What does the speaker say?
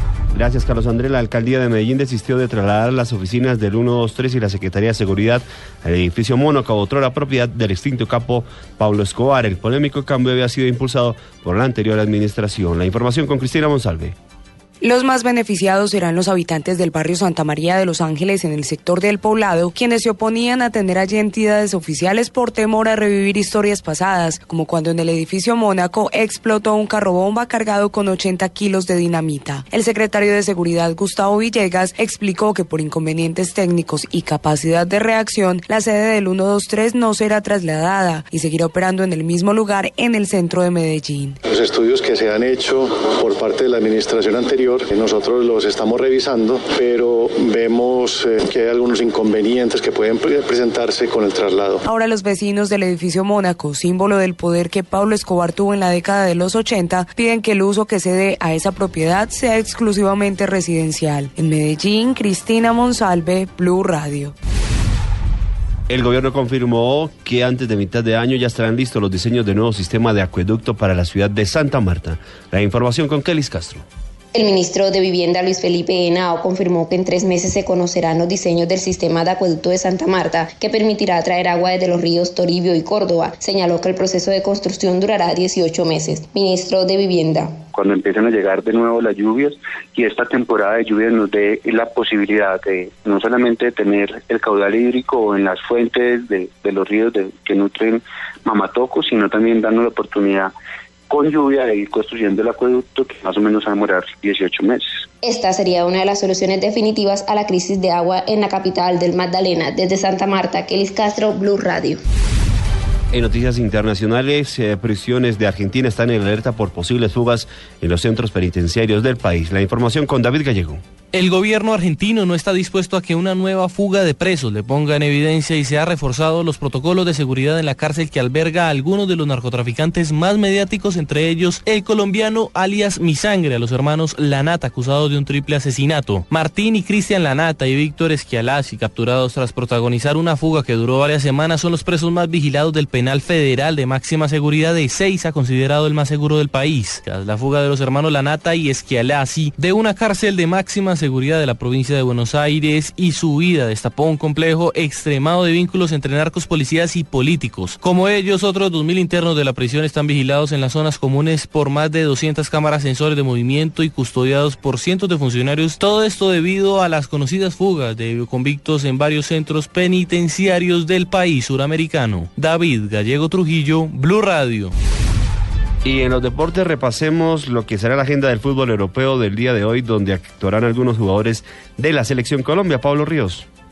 Gracias, Carlos Andrés. La alcaldía de Medellín desistió de trasladar las oficinas del 123 y la Secretaría de Seguridad al edificio Mónaco, otra propiedad del extinto capo Pablo Escobar. El polémico cambio había sido impulsado por la anterior administración. La información con Cristina Monsalve. Los más beneficiados serán los habitantes del barrio Santa María de Los Ángeles en el sector del poblado, quienes se oponían a tener allí entidades oficiales por temor a revivir historias pasadas, como cuando en el edificio Mónaco explotó un carro bomba cargado con 80 kilos de dinamita. El secretario de Seguridad, Gustavo Villegas, explicó que por inconvenientes técnicos y capacidad de reacción, la sede del 123 no será trasladada y seguirá operando en el mismo lugar en el centro de Medellín. Los estudios que se han hecho por parte de la administración anterior, nosotros los estamos revisando, pero vemos eh, que hay algunos inconvenientes que pueden pre- presentarse con el traslado. Ahora los vecinos del edificio Mónaco, símbolo del poder que Pablo Escobar tuvo en la década de los 80, piden que el uso que se dé a esa propiedad sea exclusivamente residencial. En Medellín, Cristina Monsalve, Blue Radio. El gobierno confirmó que antes de mitad de año ya estarán listos los diseños de nuevo sistema de acueducto para la ciudad de Santa Marta. La información con Kelis Castro. El ministro de Vivienda Luis Felipe Henao confirmó que en tres meses se conocerán los diseños del sistema de acueducto de Santa Marta, que permitirá traer agua desde los ríos Toribio y Córdoba. Señaló que el proceso de construcción durará 18 meses. Ministro de Vivienda. cuando empiecen a llegar de nuevo las lluvias y esta temporada de lluvias nos dé la posibilidad de no solamente tener el caudal hídrico en las fuentes de, los ríos de- que nutren Mamatoco, sino también dando la oportunidad con lluvia de ir construyendo el acueducto que más o menos va a demorar 18 meses. Esta sería una de las soluciones definitivas a la crisis de agua en la capital del Magdalena. Desde Santa Marta, Kelis Castro, Blue Radio. En noticias internacionales, eh, prisiones de Argentina están en alerta por posibles fugas en los centros penitenciarios del país. La información con David Gallego. El gobierno argentino no está dispuesto a que una nueva fuga de presos le ponga en evidencia y se ha reforzado los protocolos de seguridad en la cárcel que alberga a algunos de los narcotraficantes más mediáticos, entre ellos el colombiano alias Mi Sangre, a los hermanos Lanata, acusados de un triple asesinato. Martín y Cristian Lanata y Víctor Esquialasi, capturados tras protagonizar una fuga que duró varias semanas, son los presos más vigilados del penal federal de máxima seguridad de ha considerado el más seguro del país. Tras la fuga de los hermanos Lanata y Esquialasi de una cárcel de máxima seguridad de la provincia de Buenos Aires y su huida destapó un complejo extremado de vínculos entre narcos, policías y políticos. Como ellos, otros 2.000 internos de la prisión están vigilados en las zonas comunes por más de 200 cámaras sensores de movimiento y custodiados por cientos de funcionarios. Todo esto debido a las conocidas fugas de convictos en varios centros penitenciarios del país suramericano. David Gallego Trujillo, Blue Radio. Y en los deportes repasemos lo que será la agenda del fútbol europeo del día de hoy, donde actuarán algunos jugadores de la selección Colombia. Pablo Ríos.